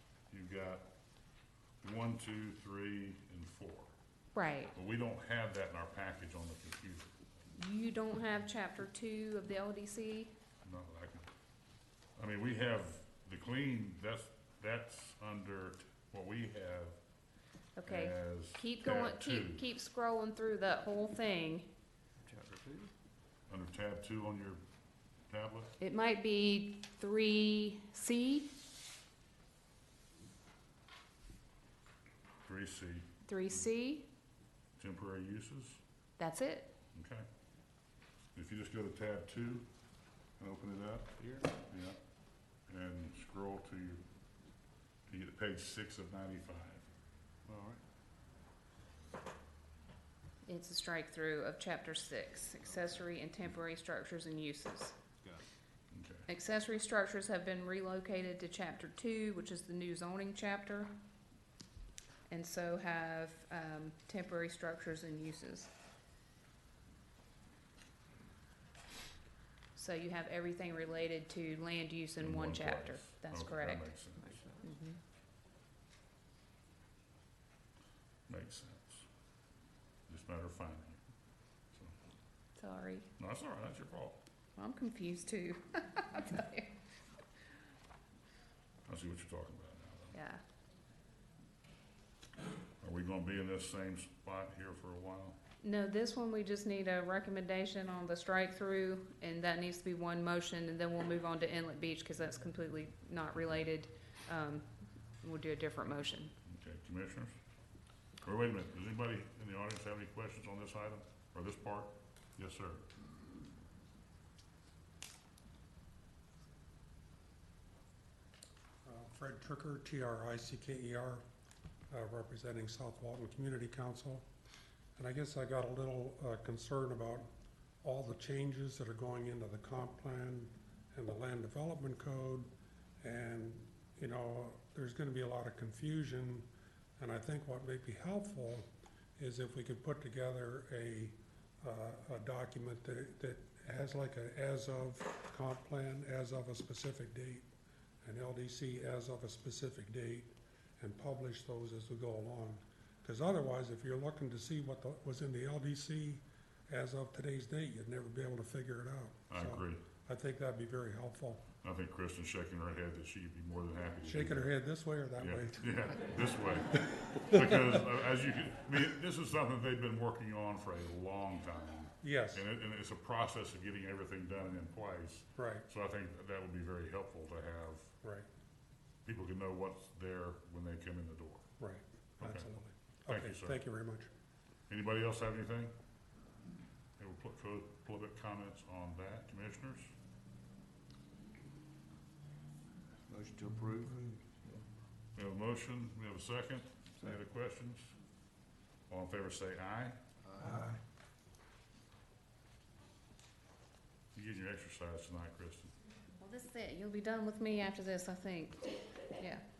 you've got one, two, three, and four. Right, But we don't have that in our package on the computer, you don't have chapter two of the LDC, not that I can. I mean, we have the clean, that's, that's under what we have okay, as. keep tab going, keep, Uh, two. keep scrolling through that whole thing. Chapter two? Under tab two on your tablet, It might be three C, three C, three C, temporary uses, that's it, okay? If you just go to tab two and open it up. Here? Yeah, and scroll to, your- to get to page six of ninety-five. Alright. it's a strike through of chapter six, accessory and temporary structures and uses. Got it. Okay, Accessory structures have been relocated to chapter two, which is the new zoning chapter. And so have, um, temporary structures and uses. So you have everything related to land use in one chapter, place. that's Okay, correct. That makes sense, Makes sense. Mhm. makes sense. Just a matter of finding it. So, Sorry, No, that's all right, that's your fault. I'm confused too. I'll tell you. I see what you're talking about now. Yeah, though. Are we gonna be in this same spot here for a while? no, this one, we just need a recommendation on the strike through, and that needs to be one motion, and then we'll move on to Inlet Beach, cause that's completely not related. Um, we'll do a different motion. Okay, commissioners? Or wait a minute, does anybody in the audience have any questions on this item, or this part? Yes, sir. Uh, Fred Tricker, T-R-I-C-K-E-R, E uh, representing South Walton Community Council. And I guess I got a little uh, concerned about all the changes that are going into the comp plan and the land development code. And, you know, there's gonna be a lot of confusion. And I think what may be helpful is if we could put together a, uh, a document that, that has like a as-of comp plan, as of a specific date an LDC as of a specific date and publish those as we go along. Because otherwise, if you're looking to see what the- was in the LDC as of today's date, you'd never be able to figure it I out. So agree. I think that'd be very helpful. I think Kristen's shaking her head that she'd be more than happy to do Shaking that. her head this way or that Yeah, way. Yeah, this way. Because uh, as you can, I mean, this is something they've been working on for a long time. Yes, And it, and it's a process of getting everything done and in place. right, So I think that would be very helpful to have, right, people can know what's there when they come in the door. right, Okay. absolutely. Thank you, Okay, sir. Thank you very much. Anybody else have anything? Any pub- pub- public comments on that, commissioners? Motion to approve? We have a motion, we have a second. Any other questions? All in favor say aye. Uh, Aye. You getting your exercise tonight, Kristen? Well, this is it. You'll be done with me after this, I think. Yeah.